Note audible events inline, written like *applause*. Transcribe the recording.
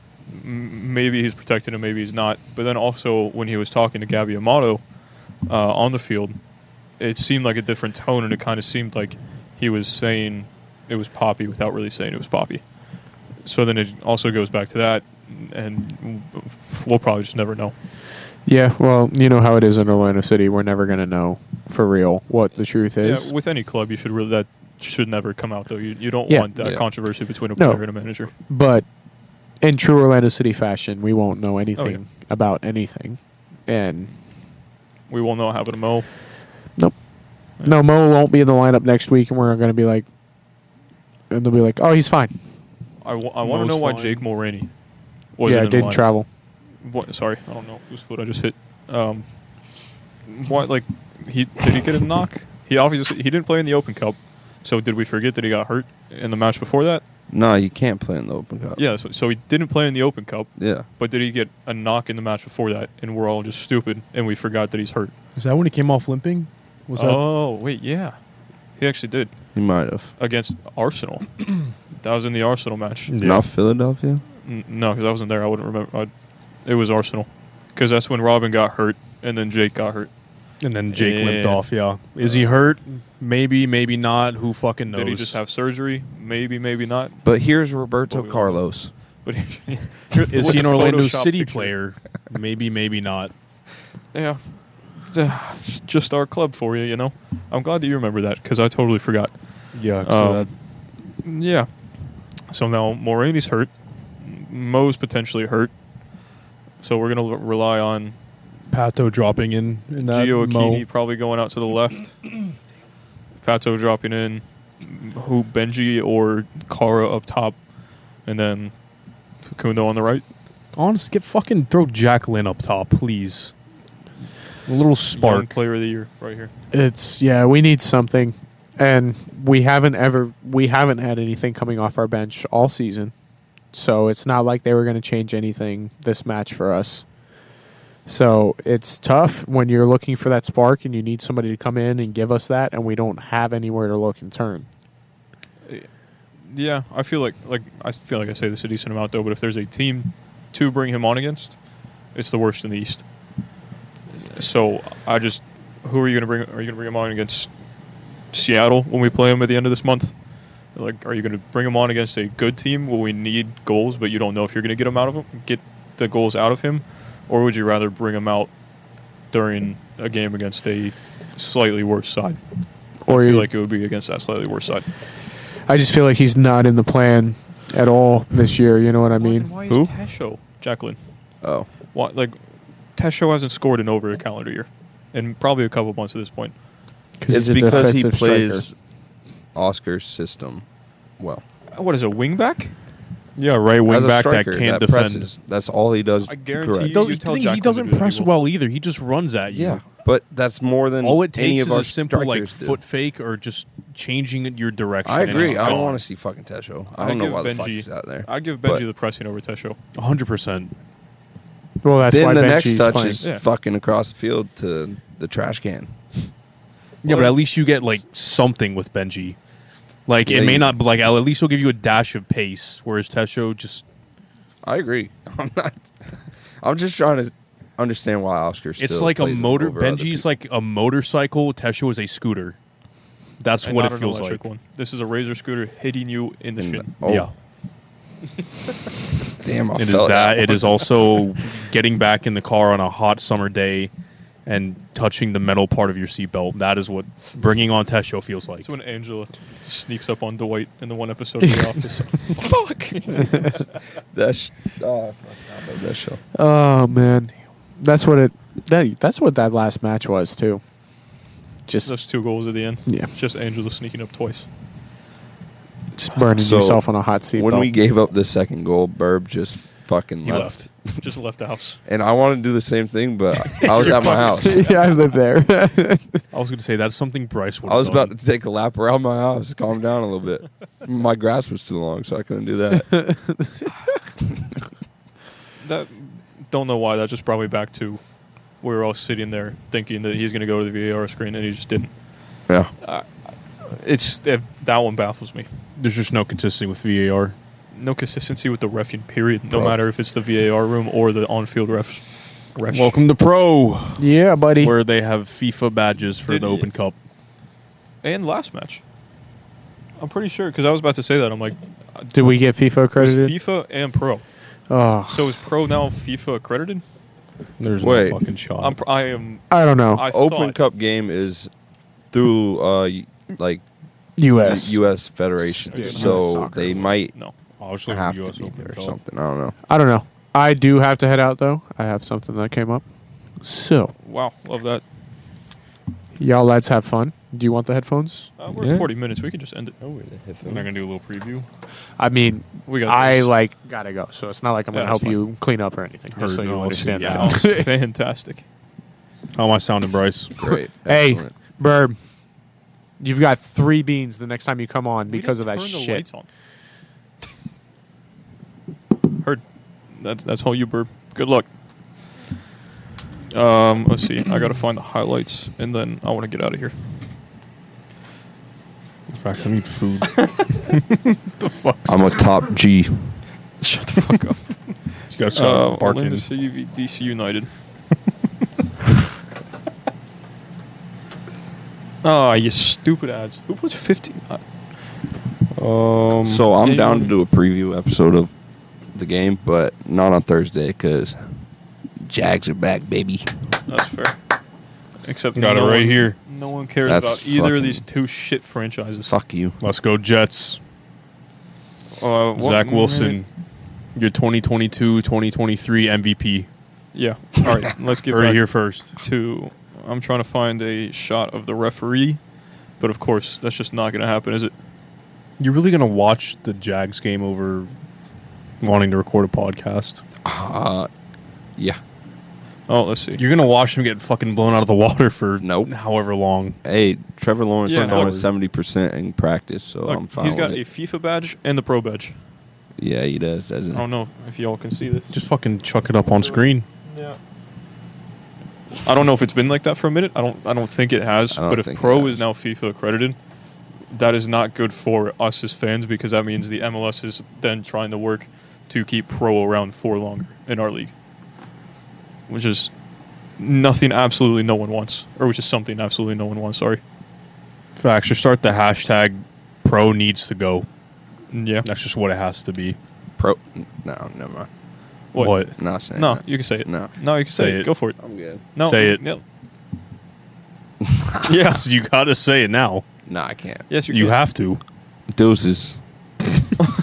M- maybe he's protected him, maybe he's not. But then also when he was talking to Gabby Amato uh, on the field, it seemed like a different tone, and it kind of seemed like he was saying it was Poppy without really saying it was Poppy. So then it also goes back to that, and we'll probably just never know. Yeah, well, you know how it is in Orlando City. We're never going to know for real what the truth is. Yeah, with any club, you should really that should never come out though. You, you don't Yeah. want that Yeah. controversy between a No. player and a manager. but in true Orlando City fashion, we won't Oh, know anything about anything. And We will not have it a mo. nope. No, Mo won't be in the lineup next week, and we're going to be like, and they'll be like, oh, he's fine. I, w- I want to Mo's know why fine. Jake Mulroney was Yeah, didn't travel. What, sorry, I don't know whose foot I just hit. Um, why like he did he get a knock? He obviously he didn't play in the Open Cup. So did we forget that he got hurt in the match before that? No, you can't play in the Open Cup. Yeah, so, so he didn't play in the Open Cup, Oh. Yeah. but did he get a knock in the match before that? And we're all just stupid, and we forgot that he's hurt. Is that when he came off limping? Was that? oh wait, yeah, he actually did. You might have. against *clears throat* Arsenal. that was in the Arsenal match. Yeah. Not Philadelphia? N- no, because I wasn't there. I wouldn't remember. i it was Arsenal because that's when Robin got hurt and then Jake got hurt. And then Jake limped Yeah. Uh, off. Yeah. Is he hurt? Maybe. Maybe not. Who fucking knows? Did he just have surgery? Maybe, maybe not. *laughs* But here's Roberto But we- Carlos. But Is with *laughs* he an a Orlando Photoshop City picture. player? Maybe, maybe not. Yeah. It's, uh, it's just our club for you, you know? I'm glad that you remember that because I totally forgot. Yeah. Um, Yeah. So now Morani's hurt. Mo's potentially hurt. So we're going to rely on Pato dropping in in that Gio Akini mo. probably going out to the left. Pato dropping in. Who Benji or Kara up top. And then Facundo on the right. Honest, get fucking throw Jack Lynn up top, please. A little Young spark. player of the year right here. It's yeah, we need something, and we haven't ever we haven't had anything coming off our bench all season, so it's not like they were going to change anything this match for us. So it's tough when you're looking for that spark and you need somebody to come in and give us that, and we don't have anywhere to look and turn. Yeah, I feel like like I feel like I say this a decent amount though, but if there's a team to bring him on against, it's the worst in the East. So I just, who are you going to bring? Are you going to bring him on against Seattle when we play them at the end of this month? Like, are you going to bring him on against a good team where we need goals, but you don't know if you're going to get him out of him, get the goals out of him, or would you rather bring him out during a game against a slightly worse side? Or I feel you- like it would be against that slightly worse side. I just feel like he's not in the plan at all this year. You know what I mean? Who? Tesho, Jacqueline. Oh, Why, like, Tesho hasn't scored in over a calendar year, and probably a couple months at this point. Because it's he's a because he defensive plays striker. Oscar's system. Well, Uh, What is a wingback? Yeah, right wing as a back that striker, can't that defend. presses. That's all he does. I guarantee correct. you- Does- you tell he Jack Lynn doesn't to do that, press he won't. well either. He just runs at you. Yeah, but that's more than All it any takes of is our a simple like strikers do. foot fake or just changing your direction. I agree. I don't want to. to see fucking Tesho. I I'd don't know give why the fuck Benji- he's out there. I'd give Benji But- the pressing over Tesho. hundred percent. Well, that's why then the Benji's next touch playing. is Yeah. fucking across the field to the trash can. Yeah, Well, but at least you get like something with Benji. Like Yeah, it may you- not, but like I'll- at least he'll give you a dash of pace, whereas Tesho just I agree. *laughs* I'm not. I'm just trying to understand why Oscar. Still it's like a plays motor. over other Benji's people. like a motorcycle. Tesho is a scooter. That's And what not it an feels electric like. One. This is a razor scooter hitting you in the And- shin. oh, Yeah, damn! I it is felt that. It is also *laughs* getting back in the car on a hot summer day and touching the metal part of your seatbelt. That is what bringing on Tesho feels like. It's when Angela sneaks up on Dwight in the one episode *laughs* of The Office. Fuck! That sh- oh, fuck, I love that show. Oh man, that's what it. That that's what that last match was too. Just Those two goals at the end. Yeah. It's just Angela sneaking up twice. just burning So, yourself on a hot seat. When belt. we gave up the second goal, Burb just fucking He left. left. just left the house. And I wanted to do the same thing, *laughs* but I was at my *laughs* house. yeah, I *laughs* live there. I was going to say that's something Bryce would. I was about to take a lap around my house, calm down a little bit. My grass was too long, so I couldn't do that. That don't know why. That just brought me back to we were all sitting there thinking that he's going to go to the VAR screen, and he just didn't. *laughs* Yeah. It's eh, that one baffles me. There's just no consistency with VAR. No consistency with the refing period. No Bro. matter if it's the VAR room or the on-field refs. refs. Welcome to Pro, yeah, buddy. where they have FIFA badges for Did- the Open Cup. and last match. I'm pretty sure because I was about to say that. I'm like, Did we get FIFA it's credited? FIFA and Pro. oh, So is Pro now FIFA accredited? There's Wait. no fucking shot. I'm, pr- I am. I don't know. I Open thought- Cup game is through uh y- like U.S. U.S. Federation, Yeah. so Soccer. they might No. I was have to be there or something. I don't know. I don't know. I do have to head out though. I have something that came up. So Wow. Love that. y'all lads have fun. Do you want the headphones? Uh, we're Yeah. 40 minutes. We can just end it. I'm not gonna do a little preview. I mean, We got. I this. like gotta go. So it's not like I'm Yeah, gonna that's help you clean up or anything. Heard Just so no, you I'll see- understand yeah, that. That *laughs* was *laughs* fantastic. How am I sounding, Bryce? *laughs* Great. *laughs* Hey, Excellent. Burb, you've got three beans the next time you come on We because of didn't that turn the lights shit. on. *laughs* Heard. That's that's all you burp. Good luck. Um, let's see. I gotta find the highlights, and then I want to get out of here. In fact, I need food. the fuck? I'm a top G. Shut the fuck up. You gotta Uh, start Orlando barking. City v DC United. Ah, you stupid ads. Who puts um, 50? Uh, um, So I'm down anyone- to do a preview episode of the game, but not on Thursday because Jags are back, baby. That's fair. Except Got it no right one- here. No one cares That's about either fucking- of these two shit franchises. Fuck you. Let's go Jets. Uh, what- Zach Wilson, your 2022-2023 MVP. Yeah. All right. Let's *laughs* get Heard it back here first. to. I'm trying to find a shot of the referee, but of course that's just not going to happen, is it? You're really gonna watch the Jags game over wanting to record a podcast? Uh, yeah. Oh, let's see. You're gonna watch them get fucking blown out of the water for Nope. however long. Hey, Trevor Lawrence Yeah, is throwing look. seventy percent in practice, so Look, I'm fine. he's got with a it. FIFA badge and the pro badge. Yeah, he does, doesn't I he? don't know if y'all can see this. Just fucking chuck it up on screen. Yeah. I don't know if it's been like that for a minute. I don't. I don't think it has. I don't But if think it Pro has. is now FIFA accredited, that is not good for us as fans because that means the MLS is then trying to work to keep Pro around for longer in our league, which is nothing. Absolutely, no one wants, or which is something absolutely no one wants. Sorry. Facts. Just start the hashtag pro needs to go. Mm, Yeah. That's just what it has to be. Pro? No, never mind. What? Not saying. No, that. you can say it. No. No, you can say, Say it. it. Go for it. I'm good. *laughs* No. Say *laughs* it. No. yeah. *laughs* You gotta say it now. No, I can't. Yes, you, You can. have to. *laughs* Deuces.